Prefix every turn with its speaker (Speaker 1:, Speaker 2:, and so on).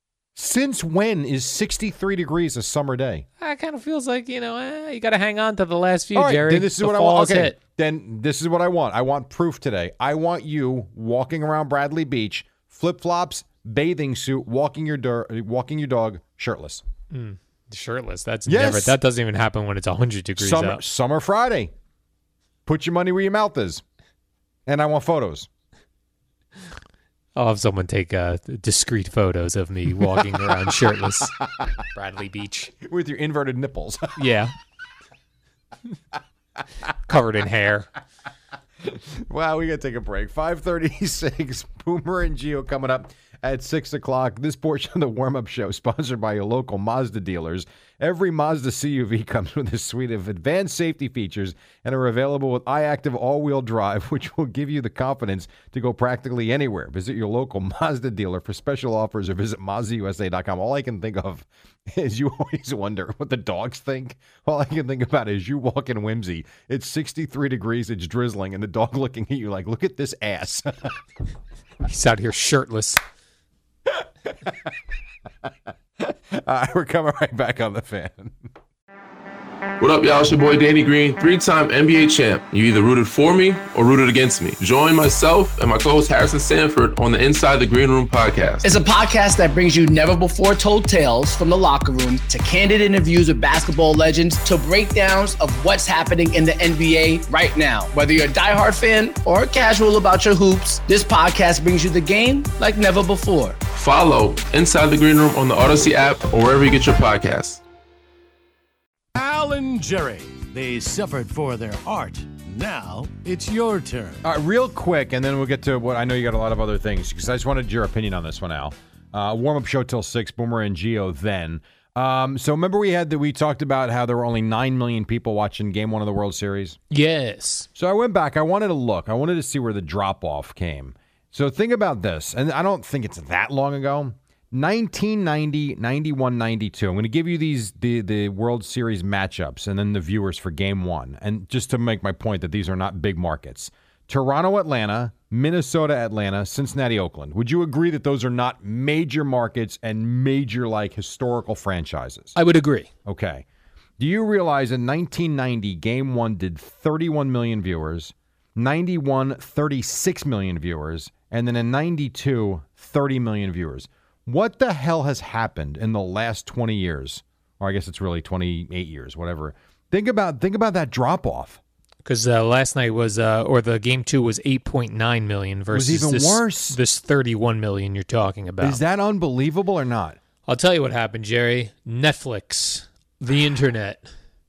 Speaker 1: Since when is 63 degrees a summer day?
Speaker 2: Ah, It kind of feels like, you know, eh, you got to hang on to the last few,
Speaker 1: All right,
Speaker 2: Jerry.
Speaker 1: then this is
Speaker 2: The
Speaker 1: what I
Speaker 2: fall
Speaker 1: want.
Speaker 2: is
Speaker 1: Okay.
Speaker 2: hit.
Speaker 1: Then this is what I want. I want proof today. I want you walking around Bradley Beach, flip-flops, bathing suit, walking your dir- walking your dog shirtless.
Speaker 2: Shirtless. That's
Speaker 1: Yes.
Speaker 2: never, that doesn't even happen when it's 100 degrees
Speaker 1: Summer
Speaker 2: out.
Speaker 1: Summer Friday. Put your money where your mouth is. And I want photos.
Speaker 2: I'll have someone take uh, discreet photos of me walking around shirtless. Bradley Beach.
Speaker 1: with your inverted nipples.
Speaker 2: Yeah. Covered in hair.
Speaker 1: wow, we gotta take a break. Five thirty-six. Boomer and Geo coming up at six o'clock. This portion of the warm-up show sponsored by your local Mazda dealers. Every Mazda CUV comes with a suite of advanced safety features and are available with iActive all-wheel drive, which will give you the confidence to go practically anywhere. Visit your local Mazda dealer for special offers or visit MazdaUSA.com. All I can think of is you always wonder what the dogs think. All I can think about is you walk in whimsy. It's 63 degrees, it's drizzling, and the dog looking at you like, look at this ass.
Speaker 2: He's out here shirtless.
Speaker 1: Uh, we're coming right back on the fan.
Speaker 3: What up, y'all? It's your boy Danny Green, three time NBA champ. You either rooted for me or rooted against me. Join myself and my co host Harrison Sanford on the Inside the Green Room podcast.
Speaker 4: It's a podcast that brings you never before told tales from the locker room to candid interviews with basketball legends to breakdowns of what's happening in the NBA right now. Whether you're a diehard fan or casual about your hoops, this podcast brings you the game like never before.
Speaker 3: Follow Inside the Green Room on the Odyssey app or wherever you get your podcasts.
Speaker 5: Al and Jerry, they suffered for their art. Now it's your turn.
Speaker 1: All right, real quick, and then we'll get to what I know you got a lot of other things because I just wanted your opinion on this one, Al. Uh, warm up show till six, Boomer and Geo then. Um, so remember we had that we talked about how there were only nine million people watching Game One of the World Series.
Speaker 2: Yes.
Speaker 1: So I went back. I wanted to look. I wanted to see where the drop off came. So think about this, and I don't think it's that long ago. 1990, 91, 92. I'm going to give you these the the World Series matchups and then the viewers for game 1. And just to make my point that these are not big markets. Toronto, Atlanta, Minnesota, Atlanta, Cincinnati, Oakland. Would you agree that those are not major markets and major like historical franchises?
Speaker 2: I would agree.
Speaker 1: Okay. Do you realize in 1990 game 1 did 31 million viewers, 91 36 million viewers, and then in 92 30 million viewers. What the hell has happened in the last 20 years? Or I guess it's really 28 years, whatever. Think about think about that drop off.
Speaker 2: Because uh, last night was, uh, or the game two was 8.9 million versus
Speaker 1: even
Speaker 2: this,
Speaker 1: worse.
Speaker 2: this 31 million you're talking about.
Speaker 1: Is that unbelievable or not?
Speaker 2: I'll tell you what happened, Jerry. Netflix, the internet.